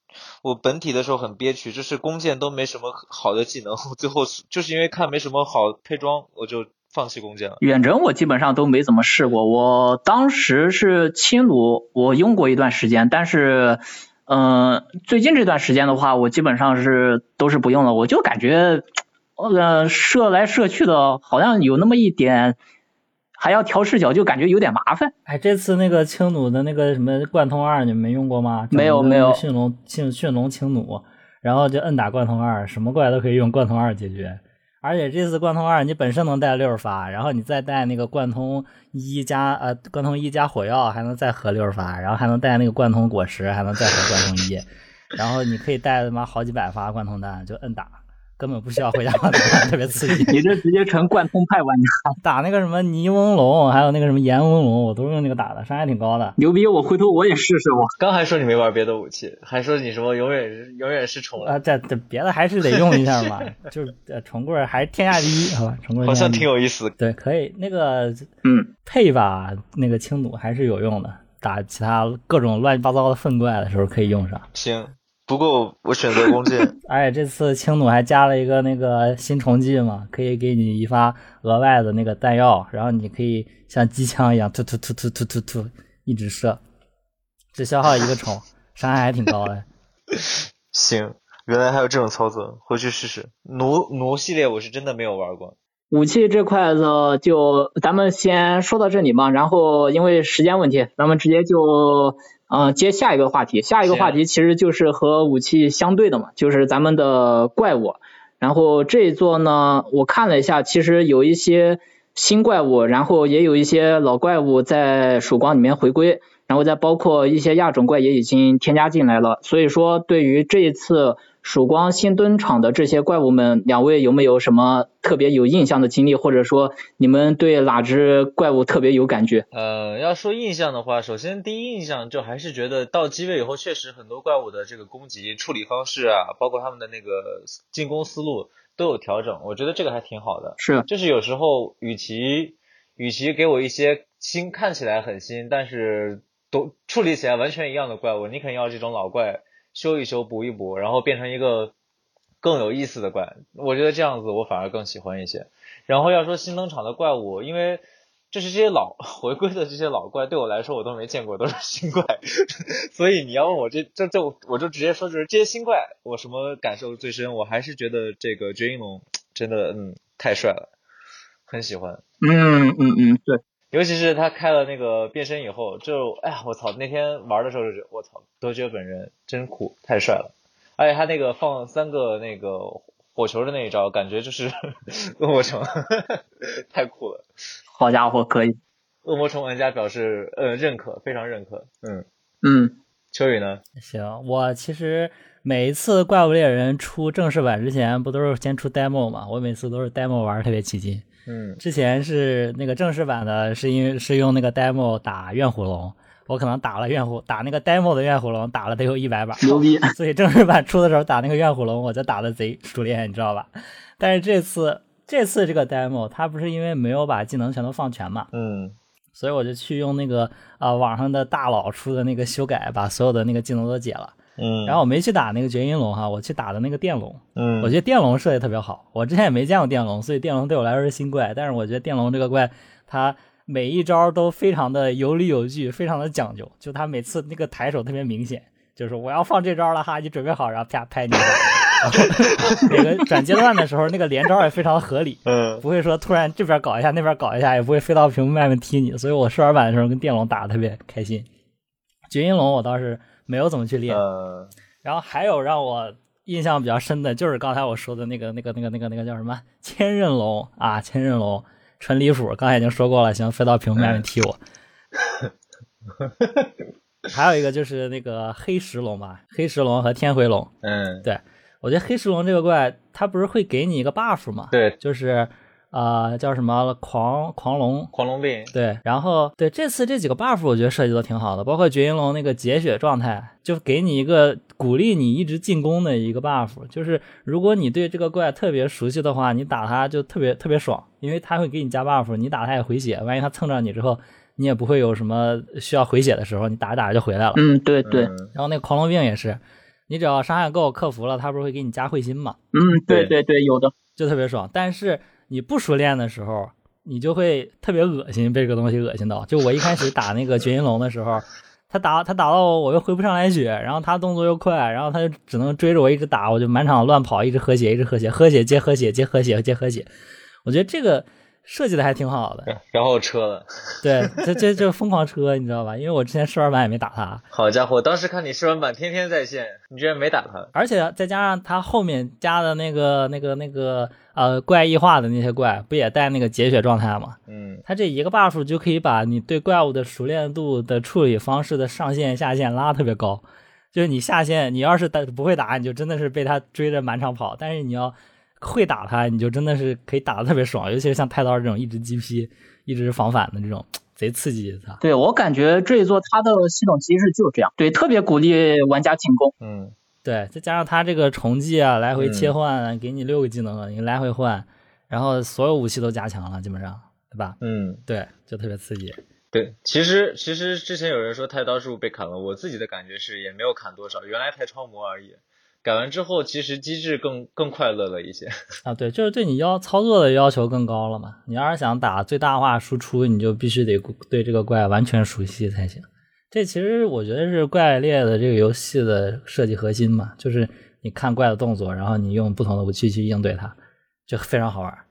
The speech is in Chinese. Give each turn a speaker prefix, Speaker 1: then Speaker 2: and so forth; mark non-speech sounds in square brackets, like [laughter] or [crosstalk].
Speaker 1: 我本体的时候很憋屈，就是弓箭都没什么好的技能， [laughs] 最后就是因为看没什么好配装，我就放弃弓箭了。
Speaker 2: 远征我基本上都没怎么试过，我当时是轻弩，我用过一段时间，但是。嗯、呃，最近这段时间的话，我基本上是都是不用了，我就感觉，呃，射来射去的，好像有那么一点，还要调视角，就感觉有点麻烦。
Speaker 3: 哎，这次那个轻弩的那个什么贯通二，你们没用过吗？
Speaker 2: 没有没有。
Speaker 3: 驯龙驯驯龙轻弩，然后就摁打贯通二，什么怪都可以用贯通二解决。而且这次贯通二，你本身能带六十发，然后你再带那个贯通一加呃贯通一加火药，还能再合六十发，然后还能带那个贯通果实，还能再合贯通一， [laughs] 然后你可以带他妈好几百发贯通弹，就摁打，根本不需要回家打， [laughs] 特别刺激。
Speaker 2: 你这直接成贯通派玩家，
Speaker 3: 打那个什么泥翁龙，还有那个什么岩翁龙，我都是用那个打的，伤害挺高的。
Speaker 2: 牛逼！我回头我也试试我。
Speaker 1: 刚还说你没玩别的武器，还说你什么永远永远是宠
Speaker 3: 啊，这这别的还是得用一下嘛，就是呃，重棍还是天下第一，好吧？重棍
Speaker 1: 好像挺有意思。
Speaker 3: 对，可以那个
Speaker 2: 嗯
Speaker 3: 配吧，那个轻弩还是有用的，打其他各种乱七八糟的粪怪的时候可以用上。
Speaker 1: 行。不过我选择弓箭， [laughs]
Speaker 3: 而且这次轻弩还加了一个那个新虫剂嘛，可以给你一发额外的那个弹药，然后你可以像机枪一样突突突突突突突一直射，只消耗一个虫，伤害还挺高的。
Speaker 1: 行，原来还有这种操作，回去试试。弩弩系列我是真的没有玩过。
Speaker 2: 武器这块的就咱们先说到这里嘛，然后因为时间问题，咱们直接就。嗯，接下一个话题，下一个话题其实就是和武器相对的嘛，就是咱们的怪物。然后这一座呢，我看了一下，其实有一些新怪物，然后也有一些老怪物在曙光里面回归，然后再包括一些亚种怪也已经添加进来了。所以说，对于这一次曙光新登场的这些怪物们，两位有没有什么特别有印象的经历，或者说你们对哪只怪物特别有感觉？
Speaker 1: 呃，要说印象的话，首先第一印象就还是觉得到机位以后，确实很多怪物的这个攻击处理方式啊，包括他们的那个进攻思路都有调整，我觉得这个还挺好的。
Speaker 2: 是，
Speaker 1: 就是有时候与其与其给我一些新看起来很新，但是都处理起来完全一样的怪物，你肯定要这种老怪修一修补一补，然后变成一个更有意思的怪。我觉得这样子我反而更喜欢一些。然后要说新登场的怪物，因为就是这些老回归的这些老怪，对我来说我都没见过，都是新怪， [laughs] 所以你要问我这这这，我就直接说就是这些新怪，我什么感受最深？我还是觉得这个绝影龙真的嗯太帅了，很喜欢，
Speaker 2: 嗯嗯嗯，对。
Speaker 1: 尤其是他开了那个变身以后，就哎呀我操，那天玩的时候就我操，德爵本人真酷，太帅了，而且他那个放三个那个。火球的那一招，感觉就是 [laughs] 恶魔城， [laughs] 太酷了！
Speaker 2: 好家伙，可以！
Speaker 1: 恶魔城玩家表示，呃，认可，非常认可。嗯
Speaker 2: 嗯，
Speaker 1: 秋雨呢？
Speaker 3: 行，我其实每一次怪物猎人出正式版之前，不都是先出 demo 嘛？我每次都是 demo 玩，特别起劲。
Speaker 1: 嗯，
Speaker 3: 之前是那个正式版的，是因为是用那个 demo 打怨虎龙。我可能打了怨虎，打那个 demo 的怨虎龙，打了得有一百把，
Speaker 2: 牛逼！
Speaker 3: 所以正式版出的时候打那个怨虎龙，我就打的贼熟练，你知道吧？但是这次这次这个 demo，它不是因为没有把技能全都放全嘛，
Speaker 1: 嗯，
Speaker 3: 所以我就去用那个啊、呃、网上的大佬出的那个修改，把所有的那个技能都解了。
Speaker 1: 嗯，
Speaker 3: 然后我没去打那个绝音龙哈，我去打的那个电龙。
Speaker 1: 嗯，
Speaker 3: 我觉得电龙设计特别好，我之前也没见过电龙，所以电龙对我来说是新怪，但是我觉得电龙这个怪它。每一招都非常的有理有据，非常的讲究。就他每次那个抬手特别明显，就是我要放这招了哈，你准备好，然后啪拍你。 [laughs] 然后每个转阶段的时候，那个连招也非常合理，
Speaker 1: 嗯，
Speaker 3: 不会说突然这边搞一下，那边搞一下，也不会飞到屏幕外面踢你。所以我试玩版的时候跟电龙打的特别开心。绝音龙我倒是没有怎么去练。
Speaker 1: 呃、
Speaker 3: 然后还有让我印象比较深的就是刚才我说的那个、那个、那个、那个、那个叫什么千仞龙啊，千仞龙。纯离谱，刚才已经说过了，行，飞到屏幕外面踢我。还有一个就是那个黑石龙吧，黑石龙和天回龙。
Speaker 1: 嗯，
Speaker 3: 对我觉得黑石龙这个怪，它不是会给你一个 buff 吗？
Speaker 1: 对，
Speaker 3: 就是啊、呃叫什么狂狂龙。
Speaker 1: 狂龙病，
Speaker 3: 对，然后对这次这几个 buff 我觉得设计的挺好的，包括绝音龙那个解血状态，就给你一个鼓励你一直进攻的一个 buff，就是如果你对这个怪特别熟悉的话，你打它就特别特别爽，因为它会给你加 buff，你打它也回血，万一它蹭着你之后，你也不会有什么需要回血的时候，你打着打着就回来了。
Speaker 2: 嗯，对对，
Speaker 1: 嗯，
Speaker 3: 然后那个狂龙病也是，你只要伤害够克服了，它不是会给你加会心嘛，
Speaker 2: 嗯，对
Speaker 1: 对
Speaker 2: 对对，有的，
Speaker 3: 就特别爽。但是你不熟练的时候，你就会特别恶心，被这个东西恶心到。就我一开始打那个绝音龙的时候，他打他打到我，我又回不上来血，然后他动作又快，然后他就只能追着我一直打，我就满场乱跑，一直喝血，一直喝血，喝血接喝血接喝血接喝血。我觉得这个设计的还挺好的，
Speaker 1: 然后车了，
Speaker 3: 对，这这这疯狂车，你知道吧？因为我之前试玩版也没打他，
Speaker 1: 好家伙，当时看你试玩版天天在线，你居然没打他，
Speaker 3: 而且再加上他后面加的那个、那个、那个呃怪异化的那些怪，不也带那个解血状态吗？
Speaker 1: 嗯，
Speaker 3: 他这一个 buff 就可以把你对怪物的熟练度的处理方式的上限、下限拉特别高。就是你下线，你要是打不会打，你就真的是被他追着满场跑；但是你要会打他，你就真的是可以打的特别爽。尤其是像太刀这种一直 GP、一直防反的这种，贼刺激他。
Speaker 2: 对我感觉这一座它的系统机制就是这样，对，特别鼓励玩家进攻。
Speaker 1: 嗯，
Speaker 3: 对，再加上它这个重技啊，来回切换啊，给你六个技能，你来回换，然后所有武器都加强了，基本上，对吧？
Speaker 1: 嗯。
Speaker 3: 对，就特别刺激。
Speaker 1: 对，其实其实之前有人说太刀是不是被砍了，我自己的感觉是也没有砍多少，原来太超模而已。改完之后，其实机制更更快乐了一些。
Speaker 3: 啊，对，就是对你要操作的要求更高了嘛。你要是想打最大化输出，你就必须得对这个怪完全熟悉才行。这其实我觉得是怪猎的这个游戏的设计核心嘛，就是你看怪的动作，然后你用不同的武器去应对它，就非常好玩。